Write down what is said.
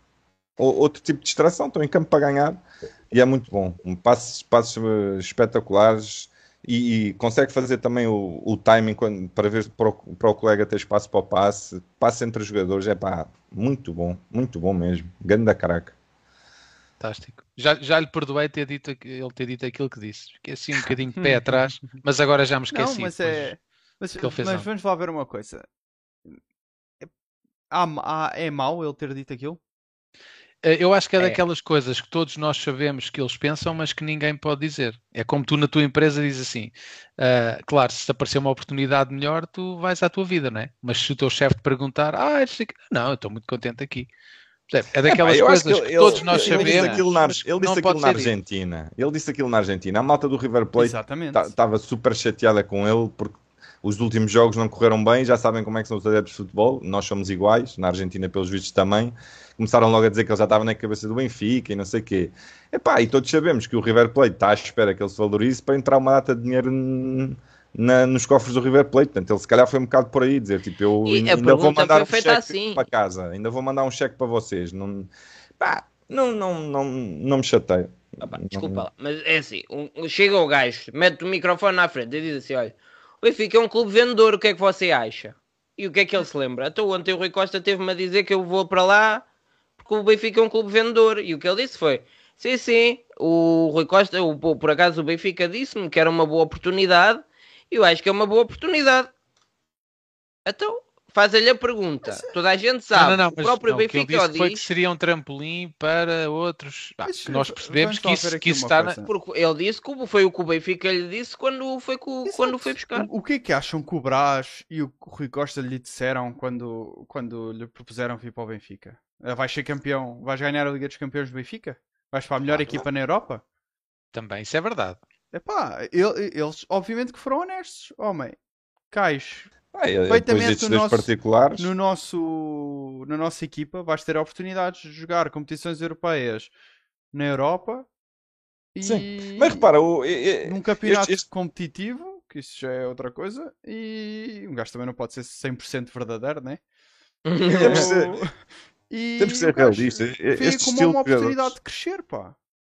outro tipo de distração. Estão em campo para ganhar e é muito bom. Um passos, passos eh, espetaculares e, e consegue fazer também o, o timing quando- para ver para o, para o colega ter espaço para o passe. Passe entre os jogadores é pá, muito bom, muito bom mesmo. Ganda caraca. Fantástico. Já, já lhe perdoei ter dito, ele ter dito aquilo que disse. Fiquei assim um bocadinho de pé atrás, mas agora já me esqueci. Não, mas é. Mas, mas vamos lá ver uma coisa. É, há- há- é mau ele ter dito aquilo? Eh, Eu acho que é, É. daquelas coisas que todos nós sabemos que eles pensam, mas que ninguém pode dizer. É como tu na tua empresa dizes assim: ah, claro, se te aparecer uma oportunidade melhor, tu vais à tua vida, não é? Mas se o teu chefe te perguntar, ah, não, eu estou muito contente aqui. É daquelas acho coisas que que, ele- todos nós ele disse sabemos. aquilo na, ele disse aquilo na. Argentina. Ele disse aquilo na Argentina. A malta do River Plate estava super chateada com ele porque os últimos jogos não correram bem. Já sabem como é que são os adeptos de futebol. Nós somos iguais. Na Argentina, pelos vistos, também. Começaram logo a dizer que ele já estava na cabeça do Benfica e não sei o quê. Epá, e todos sabemos que o River Plate está à espera que ele se valorize para entrar uma data de dinheiro na- nos cofres do River Plate. Portanto, ele se calhar foi um bocado por aí dizer, tipo, eu E ainda vou mandar um cheque assim. para casa. Ainda vou mandar um cheque para vocês. Não, pá, não, não, não, não me. Ah pá, Não- desculpa lá, mas é assim, um- chega o gajo, mete o microfone na frente e diz assim, olha, o Benfica é um clube vendedor, o que é que você acha? E o que é que ele se lembra? Então ontem o Rui Costa teve-me a dizer que eu vou para lá porque o Benfica é um clube vendedor. E o que ele disse foi, sim, sim, o Rui Costa, o, por acaso o Benfica disse-me que era uma boa oportunidade e eu acho que é uma boa oportunidade. Então, faz-lhe a pergunta. Toda a gente Não, sabe, não, não, o mas próprio não, o que ele Benfica o disse foi que diz... seria um trampolim para outros. Ah, Mas, nós percebemos que isso, que isso está na-. Porque ele disse que o- foi o que o Benfica lhe disse quando foi, co- quando foi buscar. O, o que é que acham que o Brás e o Rui Costa lhe disseram quando, quando lhe propuseram vir para o Benfica? Ah, Vais ser campeão, vais ganhar a Liga dos Campeões do Benfica? Vais para a melhor equipa na Europa? Também, isso é verdade. Epá, ele- eles obviamente que foram honestos, homem. Cais Ah, Perfeitamente no nosso- particulares. no nosso, na nossa equipa, vais ter oportunidades de jogar competições europeias na Europa e Sim. Mas repara, o, e- e- num campeonato este- este- competitivo, que isso já é outra coisa, e um gajo também não pode ser 100% verdadeiro, né? Ser- E temos que ser realistas. Este como uma de jogadores- oportunidade de crescer, pá.